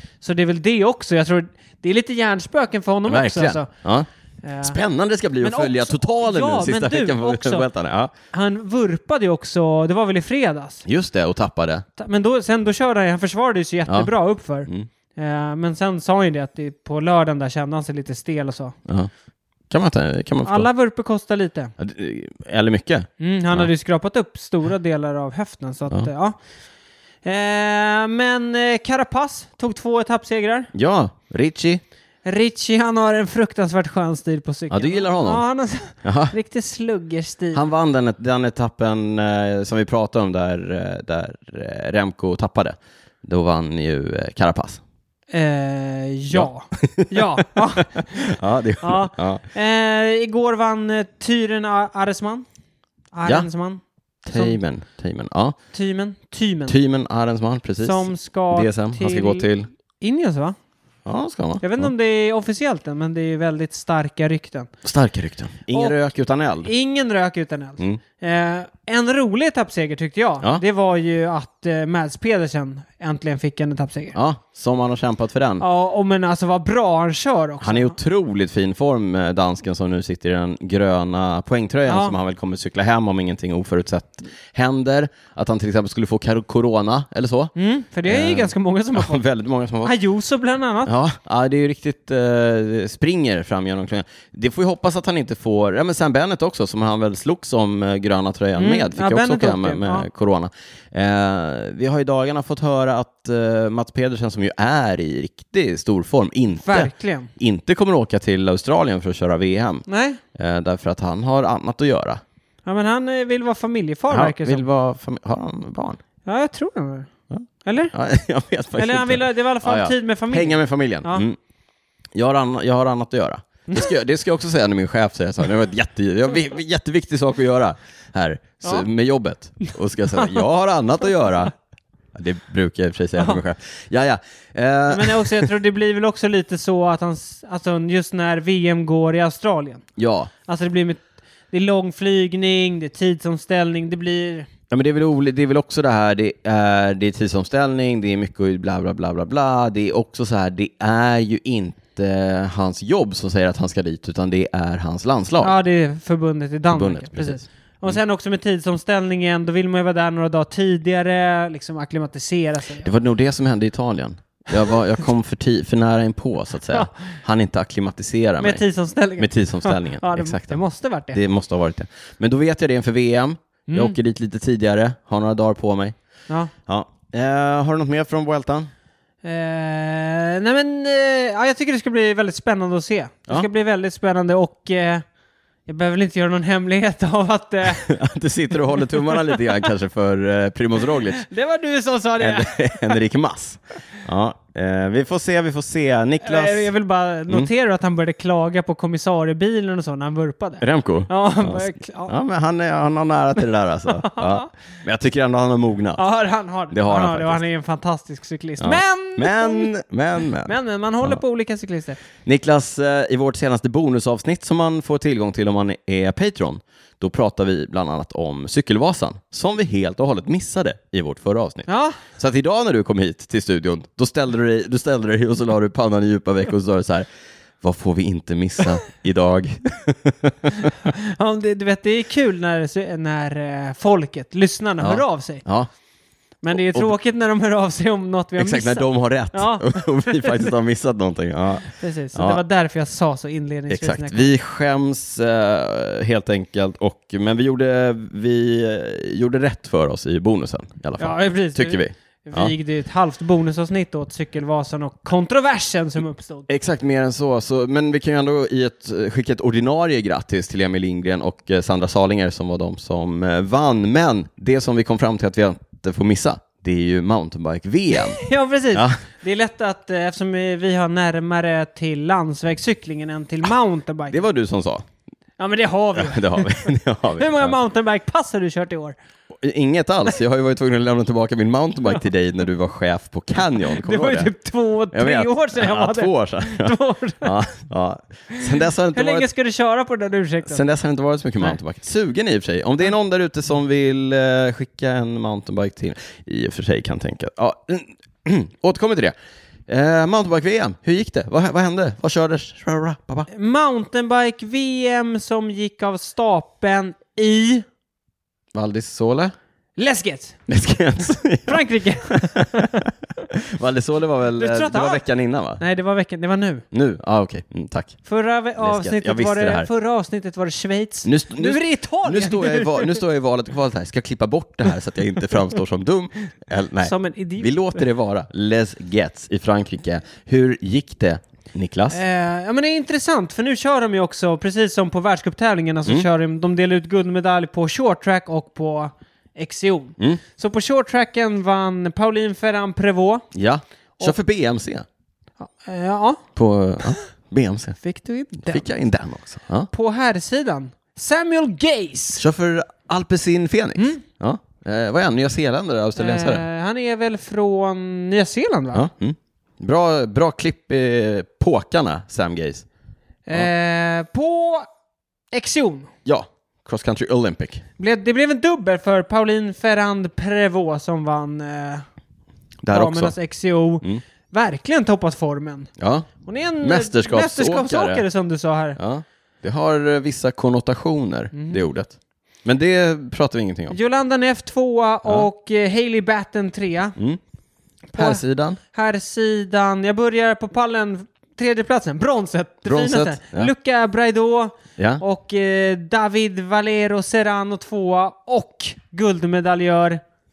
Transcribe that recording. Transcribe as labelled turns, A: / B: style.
A: Så det är väl det också. Jag tror det är lite hjärnspöken för honom
B: verkligen.
A: också. Alltså.
B: Ja.
A: Eh,
B: Spännande det ska bli att
A: Men
B: följa
A: också-
B: totalen
A: ja,
B: nu sista
A: men du,
B: veckan på
A: också.
B: Vueltan. Ja,
A: han vurpade ju också, det var väl i fredags.
B: just det, och tappade.
A: Ta- Men då, sen då körde han, han försvarade sig jättebra uppför.
B: Mm.
A: Eh, men sen sa han ju det att det, på lördagen där kände han sig lite stel och så.
B: Ja. Kan man, ta- kan man förstå.
A: Alla vurpor kostar lite.
B: Ja, det- Eller mycket.
A: Mm, han hade ju skrapat upp stora delar av höften så att, eh, ja. Eh, men eh, Carapaz tog två etappsegrar.
B: Ja, Richie.
A: Richie han har en fruktansvärt skön stil på cykeln.
B: Ja, du gillar honom.
A: Ja, han har
B: Jaha.
A: riktig sluggerstil.
B: Han vann den, den etappen eh, som vi pratade om där, eh, där eh, Remco tappade. Då vann ju eh, Carapaz.
A: Eh, ja. ja. ja.
B: Ja, det
A: Ja.
B: Ja.
A: Eh, igår vann eh, Tyren A- Aresman. Arensman.
B: Teimen, Teimen, ja.
A: Tymen. Tymen.
B: Tymen Arensman, precis.
A: Som ska
B: DSM, han ska gå till...
A: Indiens va?
B: Ja, ska man.
A: Jag vet inte om det är officiellt än, men det är väldigt starka rykten.
B: Starka rykten. Ingen
A: Och-
B: rök utan eld.
A: Ingen rök utan eld.
B: Mm.
A: Eh, en rolig etappseger tyckte jag.
B: Ja.
A: Det var ju att eh, Mads Pedersen äntligen fick en etappseger. Ja,
B: Ja, som han har kämpat för den.
A: och men alltså vad bra han kör också.
B: Han är i otroligt fin form, eh, dansken som nu sitter i den gröna poängtröjan
A: Ja.
B: som han väl kommer cykla hem om ingenting oförutsett händer. Att han till exempel skulle få kar- corona eller så.
A: mm, för det är ju
B: Eh,
A: ganska många som har fått.
B: Väldigt många som har fått.
A: Ayuso bland annat.
B: Ja, ja, det är ju riktigt eh, springer fram genom klungan. Det får vi hoppas att han inte får, ja men Sam Bennett också som han väl slogs om eh, gröna tröjan
A: Mm,
B: med, fick
A: ja,
B: jag också
A: Bennett
B: åka hem med,
A: åkte,
B: med
A: ja.
B: corona. Eh, vi har i dagarna fått höra att eh, Mats Pedersen som ju är i riktig stor form inte,
A: Verkligen.
B: inte kommer åka till Australien för att köra VM.
A: Nej,
B: Eh, därför att han har annat att göra.
A: ja, men han eh, vill vara familjefar
B: Han
A: verkar det
B: vill
A: som.
B: vara fami- har han barn?
A: Ja, jag tror han är.
B: Ja.
A: Eller?
B: Ja, jag vet faktiskt
A: Eller han
B: inte.
A: vill, det var i alla fall
B: Ja, ja.
A: tid med familjen.
B: Hänga med familjen.
A: Ja.
B: Mm. Jag, har anna, jag har annat att göra. Det ska, jag- det ska jag också säga när min chef säger så här, det var ett jätte, jag har en jätteviktig sak att göra här så,
A: Ja.
B: med jobbet. Och ska jag säga, jag har annat att göra. Ja, Det brukar jag i och för sig säga till min chef. Ja, ja. Eh,
A: Men också, jag tror det blir väl också lite så att han, s- alltså just när VM går i Australien.
B: ja.
A: Alltså det blir med, det är lång flygning, det är tidsomställning, det blir...
B: Ja, men det, är väl, oli- det är väl också det här, det är, det är tidsomställning, det är mycket bla bla bla bla bla. Det är också så här, det är ju inte hans jobb som säger att han ska dit, utan det är hans landslag.
A: Ja, det är förbundet i Danmark.
B: Förbundet,
A: precis.
B: precis. Mm.
A: Och sen också med tidsomställningen, då vill man ju vara där några dagar tidigare, liksom acklimatisera sig.
B: Det var nog det som hände i Italien. Jag, var, jag kom för, ti, för nära inpå, så att säga. Han inte acklimatisera
A: med
B: mig
A: tidsomställningen.
B: med tidsomställningen.
A: ja, det,
B: Exakt.
A: det måste varit det.
B: Det måste ha varit det. Men då vet jag det inför VM. Jag
A: Mm.
B: åker dit lite tidigare, har några dagar på mig.
A: Ja.
B: Ja. Eh, har du något mer från Vueltan?
A: Eh, nej men, eh, ja, jag tycker det ska bli väldigt spännande att se. Det
B: Ja.
A: ska bli väldigt spännande och eh, jag behöver väl inte göra någon hemlighet av att eh,
B: du sitter och håller tummarna lite grann kanske för eh, Primoz Roglic.
A: det var du som sa det.
B: Hen- Henrik Mass. Ja, eh, vi får se, vi får se. Niklas
A: Eh, Jag vill bara
B: Mm.
A: notera att han började klaga på kommissariebilen och så när han vurpade.
B: Remco.
A: Ja, han
B: Ja,
A: började
B: s-
A: kla- ja.
B: Ja, men han, är, han har nära till det där alltså. Ja. Men jag tycker ändå han har mognat.
A: ja, han har
B: Det har han
A: det. och
B: faktiskt.
A: Han är ju en fantastisk cyklist.
B: Ja.
A: Men!
B: Men, men, men.
A: Men, men, man håller på olika cyklister.
B: Niklas, eh, i vårt senaste bonusavsnitt som man får tillgång till om man är Patreon, då pratar vi bland annat om Cykelvasan, som vi helt och hållet missade i vårt förra avsnitt.
A: Ja,
B: Så att idag när du kom hit till studion, då ställde du dig, du ställde dig och så la du pannan i djupa veck och så sa du så här, vad får vi inte missa idag?
A: ja men det, du vet, det är kul när, cy- när eh, folket, lyssnarna,
B: Ja.
A: hör av sig.
B: Ja,
A: Men det är
B: Och- och-
A: tråkigt när de hör av sig om något vi har
B: exakt, när
A: missat.
B: de har rätt
A: Ja.
B: och vi faktiskt har missat någonting. Ja.
A: Precis, så
B: Ja.
A: det var därför jag sa så inledningsvis. när
B: Exakt,
A: jag-
B: vi skäms eh, helt enkelt, och, men vi gjorde, vi eh, gjorde rätt för oss i bonusen i alla fall.
A: Ja, precis.
B: Tycker vi. Ja.
A: vigde ett halvt bonusavsnitt åt Cykelvasan och kontroversen
B: Mm.
A: som uppstod.
B: Exakt, mer än så. så men vi kan ju ändå i ett, eh, skicka ett ordinarie grattis till Emil Lindgren och eh, Sandra Salinger som var de som eh, vann. Men det som vi kom fram till att vi inte får missa, det är ju mountainbike-VM.
A: Ja, precis.
B: Ja.
A: Det är lätt att, eh, eftersom vi vi har närmare till landsvägscyklingen än till mountainbike.
B: Det var du som sa.
A: Ja, men det har vi ju.
B: Ja, Det har vi. Det har vi.
A: Hur många
B: Ja.
A: mountainbike-pass har du kört i år?
B: Inget alls. Jag har ju varit tvungen att lämna tillbaka min mountainbike till dig när du var chef på Canyon. Kommer
A: Det var
B: du
A: ju
B: ihåg
A: typ två, tre
B: Jag vet.
A: år sedan jag
B: ja,
A: var där.
B: Två år sedan.
A: Två år sedan.
B: Ja, ja. Sen dess har det
A: Hur
B: inte
A: länge
B: varit
A: ska du köra på den där ursäkten?
B: Sen dess har det inte varit så mycket
A: Nej.
B: mountainbike. Sugen i och för sig. Om det är någon där ute som vill eh, skicka en mountainbike till, i och för sig kan tänka. Ja, återkommer till det. Eh, mountainbike-VM, hur gick det? Vad, vad hände? Vad kördes? Rara, pappa.
A: Mountainbike-VM som gick av stapeln i...
B: Valdis Sole?
A: Läskigt!
B: Läskens.
A: Frankrike!
B: Valdis Sole var väl,
A: Du tror
B: eh,
A: att
B: det var
A: han-
B: veckan innan va?
A: Nej, det var veckan, det var nu.
B: Nu? Ja, ah, okej. Mm, tack.
A: Förra, ve-
B: jag
A: avsnittet
B: visste
A: var
B: det
A: det,
B: här.
A: förra avsnittet var det Schweiz.
B: Nu, st-
A: nu är det Italien!
B: nu står jag i, va- nu står jag i valet och kvalet här. Ska jag klippa bort det här så att jag inte framstår som dum? Eller, nej.
A: Som en typ. idiot.
B: Vi låter det vara. Les Gets i Frankrike. Hur gick det, Niklas?
A: Eh, ja men det är intressant, för nu kör de ju också, precis som på världscuptävlingarna, så
B: Mm.
A: kör de, de delar ut guldmedalj på short track och på XCO.
B: Mm.
A: Så på short tracken vann Pauline Ferrand Prévot.
B: Ja, kör för BMC.
A: Eh, ja,
B: På ja, BMC.
A: fick du in den.
B: Fick jag in den också. Ja.
A: På här sidan Samuel Gaze.
B: Kör för Alpecin Phoenix. Ja. Eh, vad är han? Nya Zeeländare? Australiensare?
A: Mm. Eh, han är väl från Nya Zeeland va?
B: Ja. Mm. Bra, bra klipp i påkarna, Sam Gaze.
A: Eh, på Exion.
B: Ja, Cross Country Olympic.
A: Blev, det blev en dubbel för Pauline Ferrand Prévot som vann eh,
B: Där också. Mm.
A: damernas XCO. Verkligen toppat formen.
B: Ja.
A: Hon är en eh,
B: Mästerskapsåkare.
A: mästerskapsåkare som du sa här.
B: Ja, det har eh, vissa konnotationer,
A: Mm.
B: det ordet. Men det pratar vi ingenting om.
A: Jolanda Neff tvåa och eh, Hailey Batten trea. På
B: Här sidan,
A: här sidan, jag börjar på pallen, tredjeplatsen, bronset, det
B: Bronset,
A: finaste.
B: ja.
A: Luca Braido
B: ja.
A: och eh, David Valero Serrano tvåa och guldmedaljör.